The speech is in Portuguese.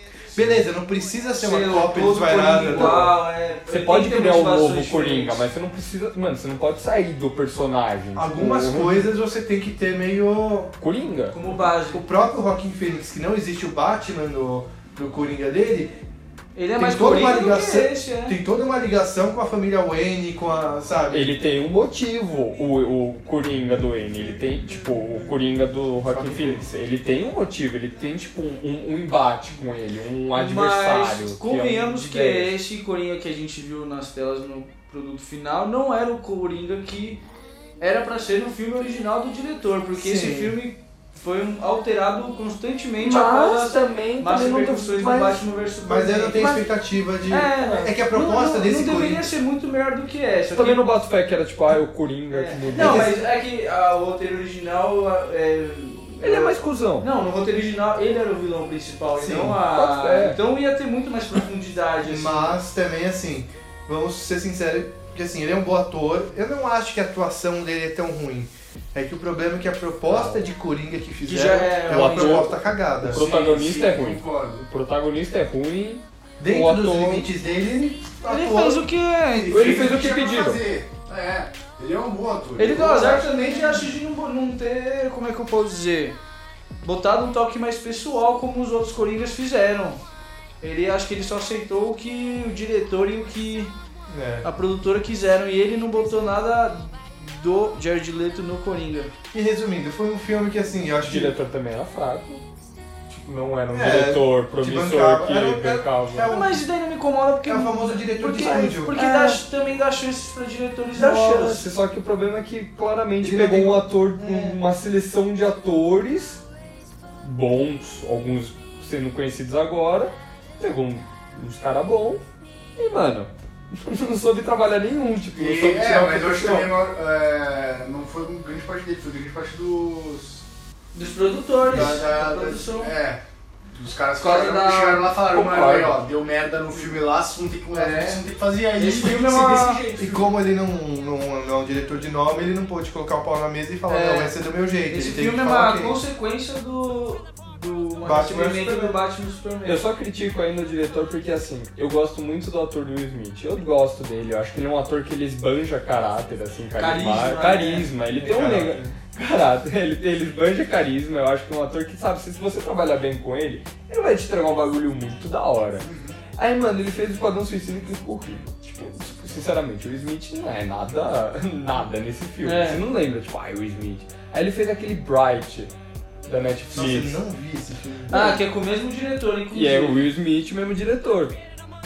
Beleza, não precisa ser é uma cópia desvairada. tá? do- é, Você pode criar um novo Coringa, mas você não precisa... Mano, você não pode sair do personagem. Algumas tipo, coisas você tem que ter meio. Coringa? Como base. O próprio Rockin' Phoenix, que não existe o Batman no, no Coringa dele, Ele é tem mais toda uma coringa do que ligação- esse, é. tem toda uma ligação com a família Wayne, com a. sabe? Ele tem um motivo, o, o Coringa do N. Ele tem, tipo, o Coringa do Rock Phoenix. Ele tem um motivo, ele tem, tipo, um, um embate com ele, um adversário. que é Mas um convenhamos que, diverso. esse Coringa que a gente viu nas telas no produto final não era o Coringa que era pra ser no filme original do diretor, porque esse filme foi um- alterado constantemente após Mas as também, más também não repercussões do mas- Batman vs Mas eu Superman. não tenho Mas- expectativa de. É, que a proposta não, não, desse não deveria Coringa- ser muito melhor do que essa. é Eu também não boto fé que era tipo, ah, é o Coringa que mudou. Não, mas é que ah, o roteiro original ah, é. Ele é mais cuzão. Não, no roteiro original ele era o vilão principal, Sim. então a. É. Então ia ter muito mais profundidade, assim. Mas também assim, vamos ser sinceros, que assim, ele é um bom ator. Eu não acho que a atuação dele é tão ruim. É que o problema é que a proposta de Coringa que fizeram já é é, uma ruim. proposta cagada. O protagonista é ruim. Concordo. O protagonista é ruim. Dentro o dos ator- limites dele, ele Ele atuou. fez o Tá que é. Ele fez o que tinha pra pediram. fazer. É, ele é um bom ator. Ele deu azar também de acho de é não, não ter, como é que eu posso dizer, botado um toque mais pessoal como os outros Coringas fizeram. Ele acho que ele só aceitou o que o diretor e o que É. a produtora quiseram e ele não botou nada do Jared Leto no Coringa. E resumindo, foi um filme que assim, eu acho O que. diretor também era fraco. Tipo, não era um É, diretor que promissor bancava. que Era um- era- bancava. é um- Mas isso daí não me incomoda porque É o famoso diretor porque, de estúdio. porque É. dá- também dá chances para diretores Dá dar chance. chance, só que o problema é que claramente Ele não pegou tem- um ator, uma seleção de atores bons, alguns sendo conhecidos agora, pegou um- uns caras bons e, mano, não soube trabalhar nenhum, tipo, não E, soube é, tirar mas eu acho que profissão. também é, não foi uma grande parte dele, foi uma grande parte dos. Dos produtores, da, da- da da- produção. é. Dos caras que Por causa chegaram, da- chegaram lá e falaram, mano, aí, ó, Concordo. deu merda no filme lá, vocês vão ter que, É. vocês vão ter que fazer aí. Esse filme é tem que ser uma- desse jeito. E como ele não, não, não é um diretor de nome, ele não pôde colocar o pau na mesa e falar, É. não, vai ser do meu jeito. Esse ele teve filme é que falar uma ok. consequência do, do Batman nascimento Superman. do Batman e Superman. Eu só critico ainda o diretor porque, assim, eu gosto muito do ator do Will Smith. Eu gosto dele, eu acho que ele é um ator que ele esbanja caráter, assim, carisma. Carisma, Carisma, ele tem um né? Caráter. negócio. Caráter, ele, ele esbanja carisma. Eu acho que é um ator que, sabe, se se você trabalhar bem com ele, ele vai te entregar um bagulho muito da hora. Uhum. Aí, mano, ele fez o Esquadrão Suicida que ficou horrível. Tipo, sinceramente, o Will Smith não é nada, nada nesse filme. É. Você não lembra, tipo, ai, Will Smith. Aí ele fez aquele Bright da Netflix. Nossa, eu não vi esse filme. é Ah, que é com o mesmo diretor, inclusive. E é o Will Smith, mesmo diretor.